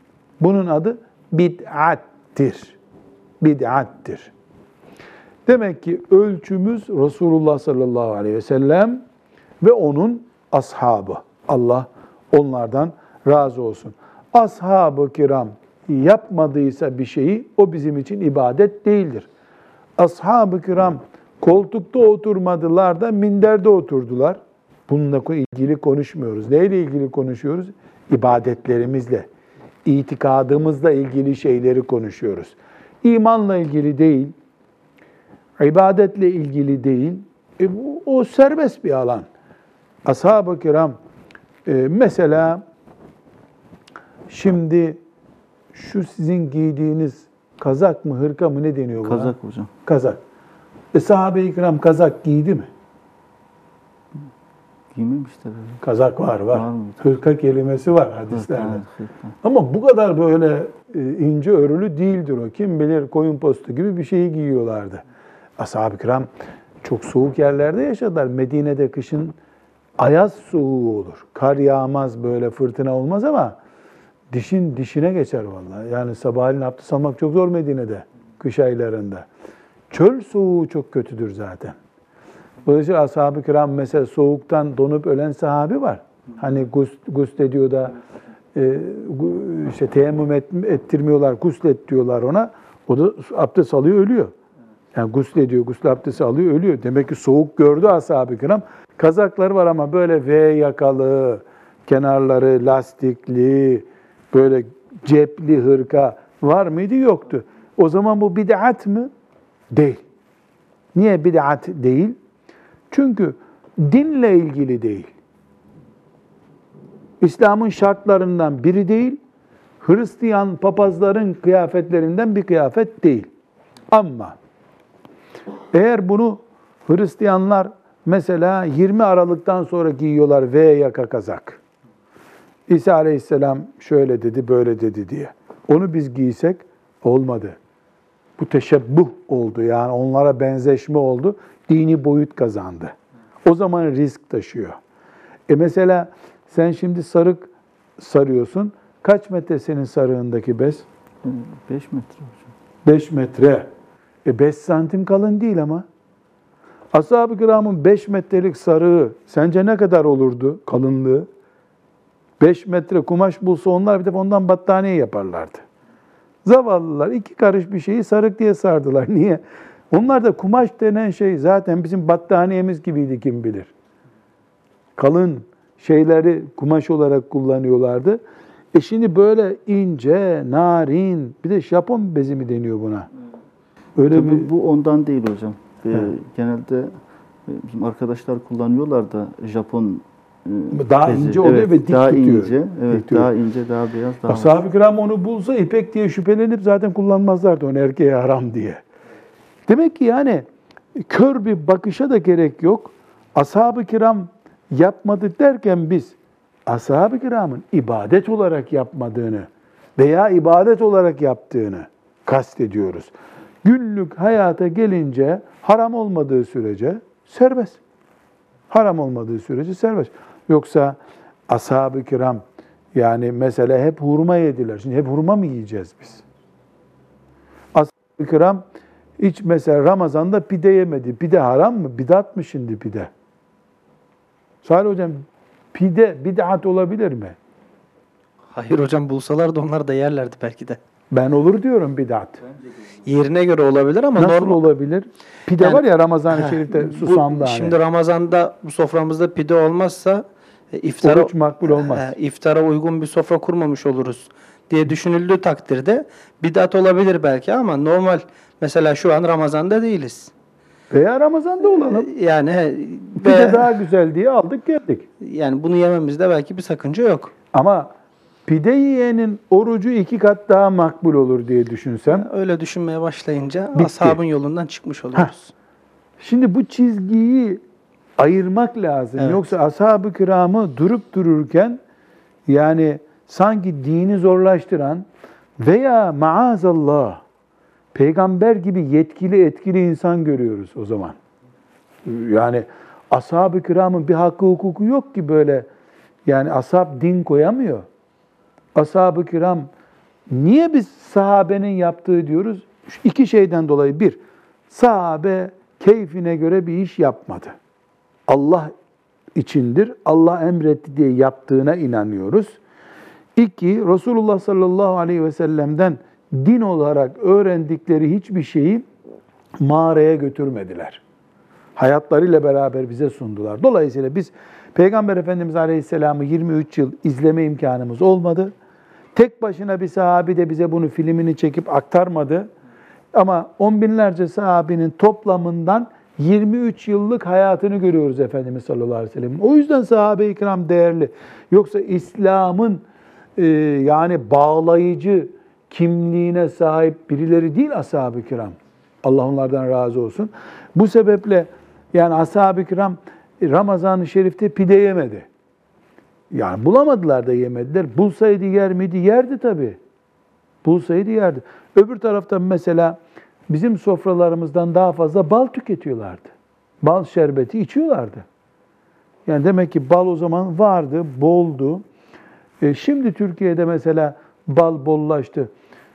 bunun adı bid'attir. Bid'attir. Demek ki ölçümüz Resulullah sallallahu aleyhi ve sellem ve onun ashabı. Allah onlardan razı olsun. Ashab-ı kiram yapmadıysa bir şeyi o bizim için ibadet değildir. Ashab-ı kiram koltukta oturmadılar da minderde oturdular. Bununla ilgili konuşmuyoruz. Neyle ilgili konuşuyoruz? İbadetlerimizle, itikadımızla ilgili şeyleri konuşuyoruz. İmanla ilgili değil, ibadetle ilgili değil. E, bu, o serbest bir alan. Ashab-ı kiram e, mesela şimdi şu sizin giydiğiniz kazak mı, hırka mı ne deniyor buna? Kazak hocam. Kazak. E sahabe-i kiram kazak giydi mi? Giymemişler öyle. Kazak var var. Var mı? Hırka kelimesi var hadislerde. Evet, evet. Ama bu kadar böyle e, ince örülü değildir o. Kim bilir koyun postu gibi bir şeyi giyiyorlardı. Ashab-ı kiram çok soğuk yerlerde yaşadılar. Medine'de kışın ayaz soğuğu olur. Kar yağmaz böyle fırtına olmaz ama dişin dişine geçer vallahi. Yani sabahleyin abdest almak çok zor Medine'de kış aylarında. Çöl soğuğu çok kötüdür zaten. Dolayısıyla ashab-ı kiram mesela soğuktan donup ölen sahabi var. Hani gusl, guslediyor da e, işte teyemmüm et, ettirmiyorlar, guslet diyorlar ona. O da abdest alıyor, ölüyor. Yani guslediyor, gusül abdesti alıyor, ölüyor. Demek ki soğuk gördü ashab-ı kiram. Kazakları var ama böyle V yakalı, kenarları lastikli, böyle cepli hırka var mıydı? Yoktu. O zaman bu bid'at mı? Değil. Niye bid'at değil? Çünkü dinle ilgili değil. İslam'ın şartlarından biri değil. Hristiyan papazların kıyafetlerinden bir kıyafet değil. Ama eğer bunu Hristiyanlar mesela 20 Aralık'tan sonra giyiyorlar V yaka kazak. İsa Aleyhisselam şöyle dedi, böyle dedi diye. Onu biz giysek olmadı. Bu teşebbuh oldu yani onlara benzeşme oldu. Dini boyut kazandı. O zaman risk taşıyor. E mesela sen şimdi sarık sarıyorsun. Kaç metre senin sarığındaki bez? 5 metre hocam. 5 metre. E 5 santim kalın değil ama. Ashab-ı kiramın 5 metrelik sarığı sence ne kadar olurdu kalınlığı? 5 metre kumaş bulsa onlar bir de ondan battaniye yaparlardı. Zavallılar iki karış bir şeyi sarık diye sardılar. Niye? Onlar da kumaş denen şey zaten bizim battaniyemiz gibiydi kim bilir. Kalın şeyleri kumaş olarak kullanıyorlardı. E şimdi böyle ince, narin, bir de Japon bezi mi deniyor buna? Öyle Tabii bir bu ondan değil hocam. Ee, genelde e, bizim arkadaşlar kullanıyorlar da Japon Daha bezi. ince oluyor Evet, ve dik daha tutuyor. ince, evet, Dik tutuyor. daha ince, daha beyaz, daha Ashab-ı kiram onu bulsa ipek diye şüphelenip zaten kullanmazlardı onu erkeğe haram diye. Demek ki yani kör bir bakışa da gerek yok. Ashab-ı kiram yapmadı derken biz ashab-ı kiramın ibadet olarak yapmadığını veya ibadet olarak yaptığını kastediyoruz. Günlük hayata gelince haram olmadığı sürece serbest. Haram olmadığı sürece serbest. Yoksa ashab-ı kiram yani mesela hep hurma yediler. Şimdi hep hurma mı yiyeceğiz biz? Ashab-ı kiram hiç mesela Ramazan'da pide yemedi. Pide haram mı? Bidat mı şimdi pide? Salih hocam pide bid'at olabilir mi? Hayır hocam bulsalar da onlar da yerlerdi belki de. Ben olur diyorum bid'at. Yerine göre olabilir ama Nasıl normal. olabilir? Pide Yani- var ya Ramazan-ı Şerif'te hani. Şimdi Ramazan'da bu soframızda pide olmazsa iftara, Oruç makbul olmaz. e, iftara uygun bir sofra kurmamış oluruz diye düşünüldüğü takdirde bidat olabilir belki ama normal mesela şu an Ramazan'da değiliz. Veya Ramazan'da olalım. Yani he, Pide ve- daha güzel diye aldık geldik. yani bunu yememizde belki bir sakınca yok. Ama pide yiyenin orucu iki kat daha makbul olur diye düşünsem. Öyle düşünmeye başlayınca Bitti. ashabın yolundan çıkmış oluyoruz. Şimdi bu çizgiyi ayırmak lazım. Evet. Yoksa ashab-ı kiramı durup dururken yani sanki dini zorlaştıran veya maazallah peygamber gibi yetkili etkili insan görüyoruz o zaman. Yani ashab-ı kiramın bir hakkı hukuku yok ki böyle yani ashab din koyamıyor. Ashab-ı kiram niye biz sahabenin yaptığı diyoruz? Şu iki şeyden dolayı. Bir, sahabe keyfine göre bir iş yapmadı. Allah içindir. Allah emretti diye yaptığına inanıyoruz. İki, Resulullah sallallahu aleyhi ve sellem'den din olarak öğrendikleri hiçbir şeyi mağaraya götürmediler. Hayatlarıyla beraber bize sundular. Dolayısıyla biz Peygamber Efendimiz Aleyhisselam'ı 23 yıl izleme imkanımız olmadı. Tek başına bir sahabi de bize bunu filmini çekip aktarmadı. Ama on binlerce sahabinin toplamından 23 yıllık hayatını görüyoruz Efendimiz sallallahu aleyhi ve sellem'in. O yüzden sahabe-i kiram değerli. Yoksa İslam'ın e, yani bağlayıcı kimliğine sahip birileri değil ashab-ı kiram. Allah onlardan razı olsun. Bu sebeple yani ashab-ı kiram Ramazan-ı Şerif'te pide yemedi. Yani bulamadılar da yemediler. Bulsaydı yer miydi? Yerdi tabii. Bulsaydı yerdi. Öbür taraftan mesela bizim sofralarımızdan daha fazla bal tüketiyorlardı. Bal şerbeti içiyorlardı. Yani demek ki bal o zaman vardı, boldu. E, şimdi Türkiye'de mesela bal bollaştı.